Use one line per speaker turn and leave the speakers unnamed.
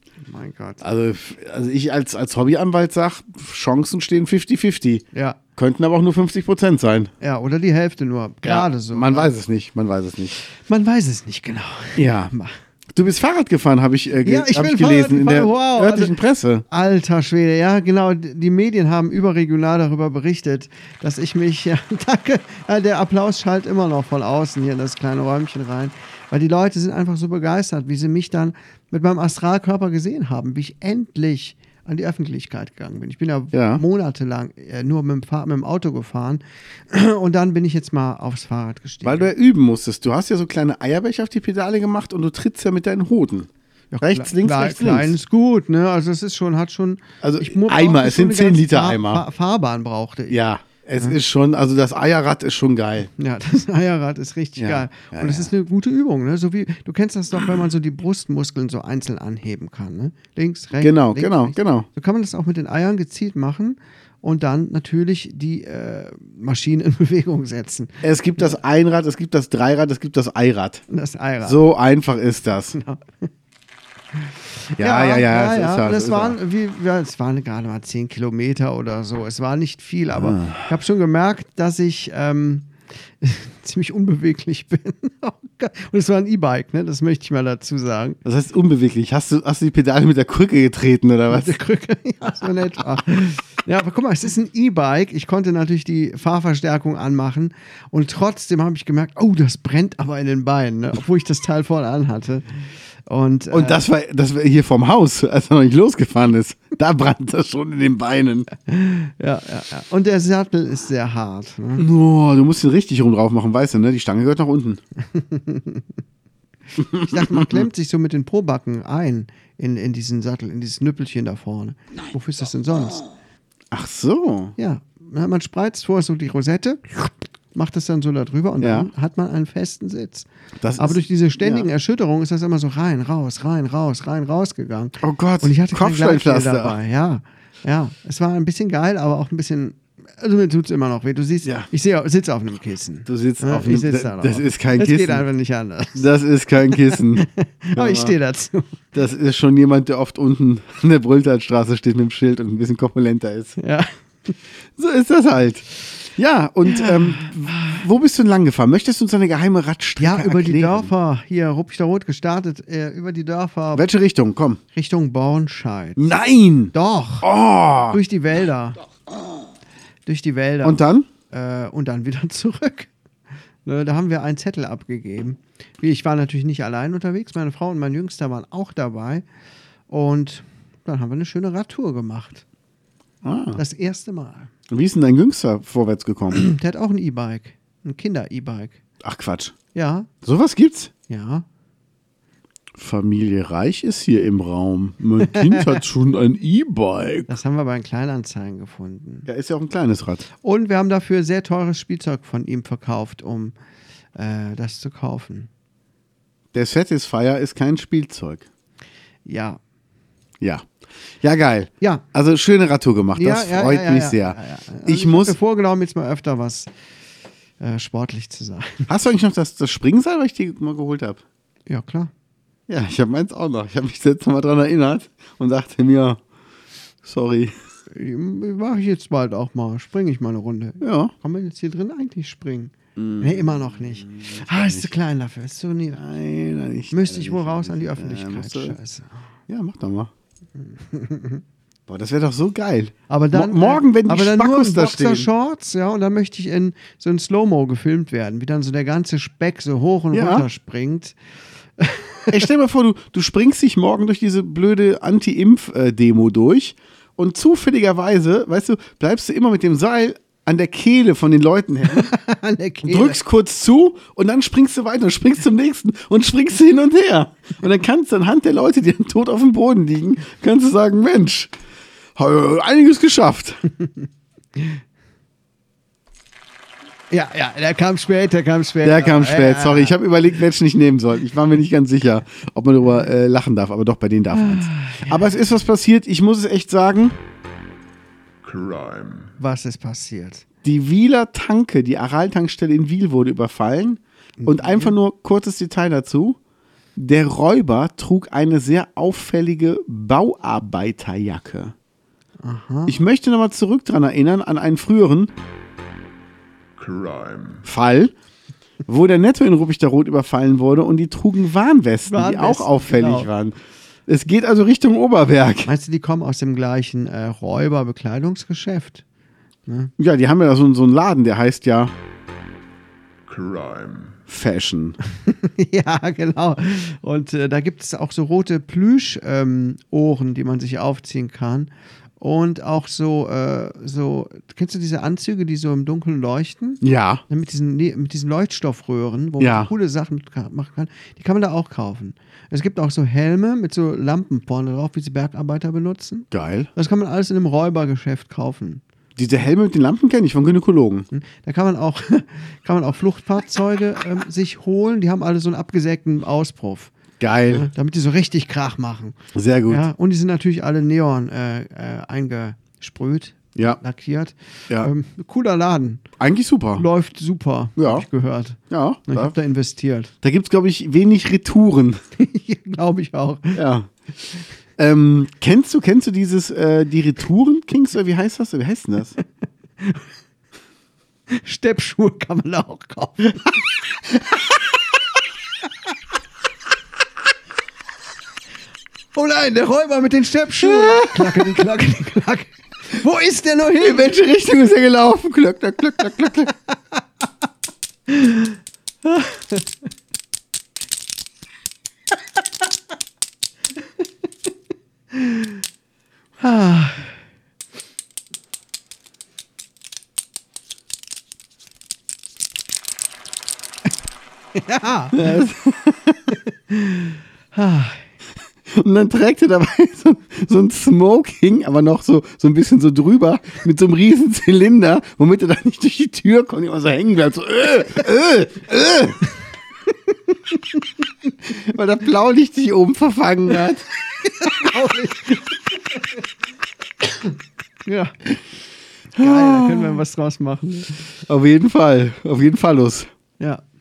mein Gott.
Also, also ich als, als Hobbyanwalt sag, Chancen stehen 50-50.
Ja,
Könnten aber auch nur 50% sein.
ja, oder die Hälfte nur. Gerade
Ja,
so.
Man weiß es nicht, man weiß es nicht.
Man weiß es nicht genau.
Ja. Du bist Fahrrad gefahren, habe ich, äh, ge
Ja, ich
hab
bin
ich gelesen
Fahrrad
in der
gefahren, wow, also
örtlichen Presse.
Alter Schwede, ja, genau. d- Die Medien haben überregional darüber berichtet, dass ich mich. Ja, danke. Ja, der Applaus schallt immer noch von außen hier in das kleine Räumchen rein. Weil die Leute sind einfach so begeistert, wie sie mich dann mit meinem Astralkörper gesehen haben, wie ich endlich an die Öffentlichkeit gegangen bin. Ich bin ja,
Ja.
monatelang äh, nur mit dem, Fahr mit dem Auto gefahren und dann bin ich jetzt mal aufs Fahrrad gestiegen.
Weil du ja üben musstest. Du hast ja so kleine Eierbecher auf die Pedale gemacht und du trittst ja mit deinen Hoden. rechts,
Kle-
links,
klein,
rechts,
klein
links.
ist gut, ne? Also es ist schon, hat schon.
Also
mu-
Eimer,
brauchte
es
schon
sind
eine
10
ganze
Liter
Fahr-
Eimer.
Fahr- Fahrbahn brauchte ich.
Ja, es ist schon, also das Eierrad ist schon geil.
Ja, das Eierrad ist richtig
Ja,
geil.
ja,
und es
ja.
ist eine gute Übung, ne? So wie, du kennst das doch, wenn man so die Brustmuskeln so einzeln anheben kann, ne? Links, rechts.
Genau,
links,
genau,
rechts.
genau.
So kann man das auch mit den Eiern gezielt machen und dann natürlich die äh, Maschinen in Bewegung setzen.
Es gibt das Einrad, es gibt das Dreirad, es gibt das Eirad.
Und Das Eierrad.
So einfach ist das. Ja, ja, ja,
ja,
es
ja.
ist er,
Und
es
es
ist er.
waren, wie, ja, es waren gerade mal zehn Kilometer oder so. Es war nicht viel, aber
Ah.
ich habe schon gemerkt, dass ich ähm, ziemlich unbeweglich bin. Oh Und es war ein E-Bike, ne? Das möchte ich mal dazu sagen.
Das heißt unbeweglich. Hast du, hast du die Pedale mit der Krücke getreten oder was?
Diese Krücke, ja, so in etwa. Ja, aber guck mal, es ist ein E-Bike. Ich konnte natürlich die Fahrverstärkung anmachen und trotzdem habe ich gemerkt, oh, das brennt aber in den Beinen, ne? obwohl ich das Teil vorne an hatte. Und, äh,
Und das war, das war hier vom Haus, als er noch nicht losgefahren ist. Da brannt das schon in den Beinen.
ja, ja, ja. und der Sattel ist sehr hart. Ne?
Oh, du musst ihn richtig rum drauf machen, weißt du, ne? Die Stange gehört nach unten.
Ich dachte, man klemmt sich so mit den Probacken ein in, in diesen Sattel, in dieses Nüppelchen da vorne. Wofür ist das denn sonst?
Ach so.
Ja, na, man spreizt vor so die Rosette, macht das dann so da drüber und
Ja.
dann hat man einen festen Sitz.
Das
Aber
ist-
durch diese ständigen
ja.
Erschütterungen ist das immer so rein, raus, rein, raus, rein, raus gegangen.
Oh Gott,
und ich hatte kein Gleitgel
Kopfsteinpflaster.
dabei. Ja, ja, es war ein bisschen geil, aber auch ein bisschen. Also mir tut es immer noch weh. Du siehst,
Ja.
ich sehe, sitze auf einem Kissen.
Du sitzt
Ja,
auf
ich
einem-
sitz
da-
da
das
drauf.
ist kein
Das geht
Kissen.
einfach nicht anders.
Das ist kein Kissen.
Aber ich stehe dazu.
Das ist schon jemand, der oft unten an der Brülltalstraße steht mit dem Schild und ein bisschen korpulenter ist.
Ja.
So ist das halt. Ja, und ähm, wo bist du denn lang gefahren? Möchtest du uns eine geheime Radstrecke
Ja, über die
erklären?
Dörfer, hier, Ruppichter Rot gestartet, äh, über die Dörfer
Welche Richtung? Komm.
Richtung Bornscheid.
Nein!
Doch,
Oh!
durch die Wälder. Durch die Wälder.
Und dann?
äh, und dann wieder zurück. Ne, da haben wir einen Zettel abgegeben. Wie, Ich war natürlich nicht allein unterwegs, meine Frau und mein Jüngster waren auch dabei. Und dann haben wir eine schöne Radtour gemacht.
Ah.
Das erste Mal.
Wie ist denn dein Jüngster vorwärts gekommen?
Der hat auch ein E-Bike, ein Kinder-E-Bike.
Ach Quatsch.
Ja,
Sowas gibt's?
ja.
Familie Reich ist hier im Raum. Mein Kind hat schon ein E-Bike.
Das haben wir bei den Kleinanzeigen gefunden.
Ja, ist ja auch ein kleines Rad.
Und wir haben dafür sehr teures Spielzeug von ihm verkauft, um äh, das zu kaufen.
Der Satisfier ist kein Spielzeug.
Ja.
Ja. Ja, geil.
Ja.
Also schöne Radtour gemacht.
ja,
das
ja,
freut
ja, ja,
mich
ja,
sehr.
ja, ja. Also
Ich
hab
muss.
mir vorgenommen, jetzt mal öfter was äh, sportlich zu sein.
Hast du eigentlich noch das, das Springseil, was ich dir mal geholt habe?
Ja, klar.
Ja, ich habe meins auch noch. Ich habe mich jetzt nochmal dran erinnert und dachte mir, sorry.
Mache Ähm, ich jetzt bald auch mal. Springe ich mal eine Runde.
Ja.
Kann man jetzt hier drin eigentlich springen?
Mm.
Nee, immer noch nicht. Ah, ist zu klein dafür. Ist zu niedrig.
Nein, nein, ich.
Müsste ich wohl
nicht.
raus an die
Ja,
Öffentlichkeit.
musst du-
Scheiße.
Ja, mach doch mal. Boah, das wäre doch so geil.
Aber dann,
Mo morgen, wenn die
aber dann nur
Spackos
in
da stehen.
Boxershorts, ja, und dann möchte ich in so ein Slow-Mo gefilmt werden, wie dann so der ganze Speck so hoch und
Ja.
runter springt.
Ey, stell mal vor, du, du springst dich morgen durch diese blöde Anti-Impf-Demo durch und zufälligerweise, weißt du, bleibst du immer mit dem Seil an der Kehle von den Leuten hängen,
An der Kehle.
drückst kurz zu und dann springst du weiter und springst zum nächsten und springst hin und her. Und dann kannst du anhand der Leute, die dann tot auf dem Boden liegen, kannst du sagen, Mensch, habe ja einiges geschafft.
Ja, ja, der kam spät, der kam spät.
Der kam
Aber,
spät,
äh,
sorry. Ich habe überlegt, welchen ich nehmen soll. Ich war mir nicht ganz sicher, ob man darüber äh, lachen darf, aber doch, bei denen darf man's. Aber es ist was passiert, ich muss es echt sagen.
crime,
Was ist passiert?
Die Wieler Tanke, die Aral-Tankstelle in Wiel wurde überfallen.
Mhm.
Und einfach nur kurzes Detail dazu. Der Räuber trug eine sehr auffällige Bauarbeiterjacke. Ich möchte nochmal zurück dran erinnern an einen früheren
crime,
Fall, wo der Netto in Ruppichterrot überfallen wurde und die trugen Warnwesten, die auch
Warnwesten,
auffällig
genau.
waren. Es geht also Richtung Oberberg.
Meinst du, die kommen aus dem gleichen äh, Räuberbekleidungsgeschäft?
Ja, die haben ja da so, so einen Laden, der heißt ja
crime,
Fashion.
ja, genau. Und äh, da gibt es auch so rote Plüschohren, ähm, Ohren, die man sich aufziehen kann. Und auch so, äh, so, kennst du diese Anzüge, die so im Dunkeln leuchten?
Ja.
Ja, Mit diesen, nee, mit diesen Leuchtstoffröhren, wo
Ja.
man coole Sachen mit ka- machen kann, die kann man da auch kaufen. Es gibt auch so Helme mit so Lampen vorne drauf, wie sie Bergarbeiter benutzen.
Geil.
Das kann man alles in einem Räubergeschäft kaufen.
Diese Helme mit den Lampen kenne ich von Gynäkologen.
Hm? Da kann man auch, kann man auch Fluchtfahrzeuge ähm, sich holen. Die haben alle so einen abgesägten Auspuff,
Geil.
damit die so richtig Krach machen.
Sehr gut.
Ja, und die sind natürlich alle Neon äh, äh, eingesprüht,
Ja.
lackiert.
Ja.
Ähm, cooler Laden.
Eigentlich super.
Läuft super,
Ja.
hab ich gehört.
Ja.
Ich
Da,
habe da investiert.
da gibt es, glaube ich, wenig Retouren.
Glaube ich auch.
Ja. Ähm, kennst du, kennst du dieses, äh, die Retouren Kings oder wie heißt das? Wie heißt denn das?
Steppschuhe kann man da auch kaufen. oh nein, der Räuber mit den Steppschuhen. Klacke, die Klacke, die Klacke. Wo ist der nur hin?
welche Richtung ist er gelaufen? Glück, glück, glück, glück, glück, glück.
Ja.
Und dann trägt er dabei so, so ein Smoking, aber noch so, so ein bisschen so drüber, mit so einem riesen Zylinder, womit er dann nicht durch die Tür kommt und immer so hängen bleibt. So, äh, äh, äh. Weil das Blaulicht sich oben verfangen hat.
ja. Geil, da können wir was draus machen.
Auf jeden Fall, auf jeden Fall los.
Ja.